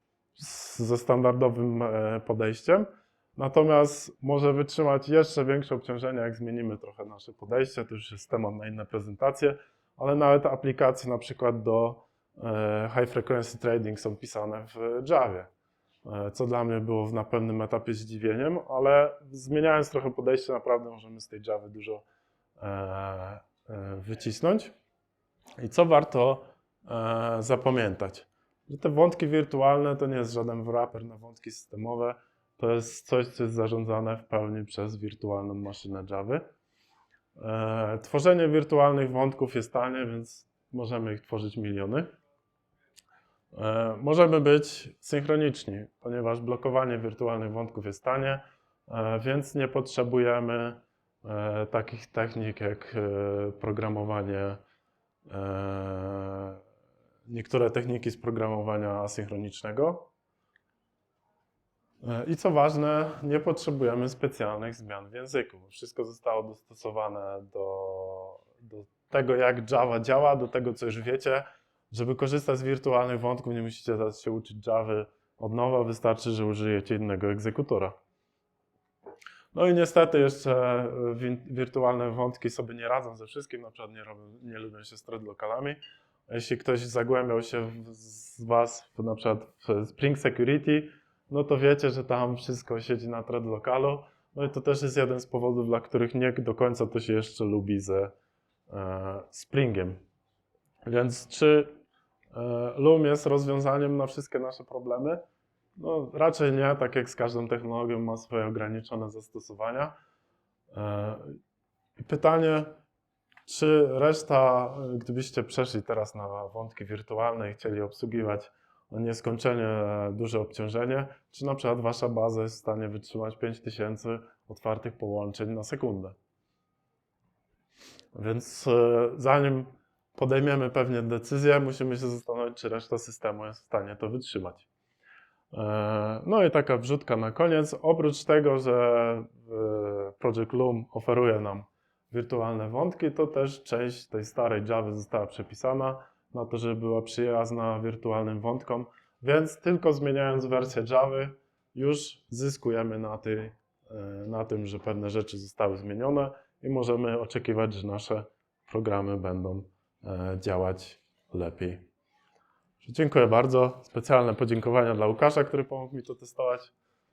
ze standardowym e, podejściem. Natomiast może wytrzymać jeszcze większe obciążenie, jak zmienimy trochę nasze podejście. To już jest temat na inne prezentacje, ale nawet aplikacje na przykład do high frequency trading są pisane w Javie e, co dla mnie było na pewnym etapie zdziwieniem, ale zmieniając trochę podejście, naprawdę możemy z tej Java dużo e, e, wycisnąć. I co warto e, zapamiętać? Że te wątki wirtualne to nie jest żaden wrapper na wątki systemowe, to jest coś, co jest zarządzane w pełni przez wirtualną maszynę Java. E, tworzenie wirtualnych wątków jest tanie, więc możemy ich tworzyć miliony. E, Możemy być synchroniczni, ponieważ blokowanie wirtualnych wątków jest tanie, e, więc nie potrzebujemy e, takich technik jak programowanie, niektóre techniki z programowania asynchronicznego. I co ważne, nie potrzebujemy specjalnych zmian w języku. Wszystko zostało dostosowane do, do tego, jak Java działa, do tego, co już wiecie. Żeby korzystać z wirtualnych wątków, nie musicie teraz się uczyć Java od nowa, wystarczy, że użyjecie innego egzekutora. No i niestety jeszcze e, wirtualne wątki sobie nie radzą ze wszystkim, na przykład nie, robią, nie lubią się z thread-lokalami. Jeśli ktoś zagłębiał się z Was w, na przykład w Spring Security, no to wiecie, że tam wszystko siedzi na thread lokalu. No i to też jest jeden z powodów, dla których nie do końca to się jeszcze lubi ze e, Springiem. Więc czy Loom jest rozwiązaniem na wszystkie nasze problemy? No raczej nie, tak jak z każdą technologią ma swoje ograniczone zastosowania. E, pytanie, czy reszta, e, gdybyście przeszli teraz na wątki wirtualne i chcieli obsługiwać nieskończenie e, duże obciążenie, czy na przykład wasza baza jest w stanie wytrzymać 5000 otwartych połączeń na sekundę. Więc e, zanim podejmiemy pewnie decyzję, musimy się zastanowić, czy reszta systemu jest w stanie to wytrzymać. E, No i taka wrzutka na koniec. Oprócz tego, że e, Project Loom oferuje nam wirtualne wątki, to też część tej starej Java została przepisana na to, żeby była przyjazna wirtualnym wątkom, więc tylko zmieniając wersję Java już zyskujemy na, tej, e, na tym, że pewne rzeczy zostały zmienione i możemy oczekiwać, że nasze programy będą działać lepiej. Dziękuję bardzo. Specjalne podziękowania dla Łukasza, który pomógł mi to testować.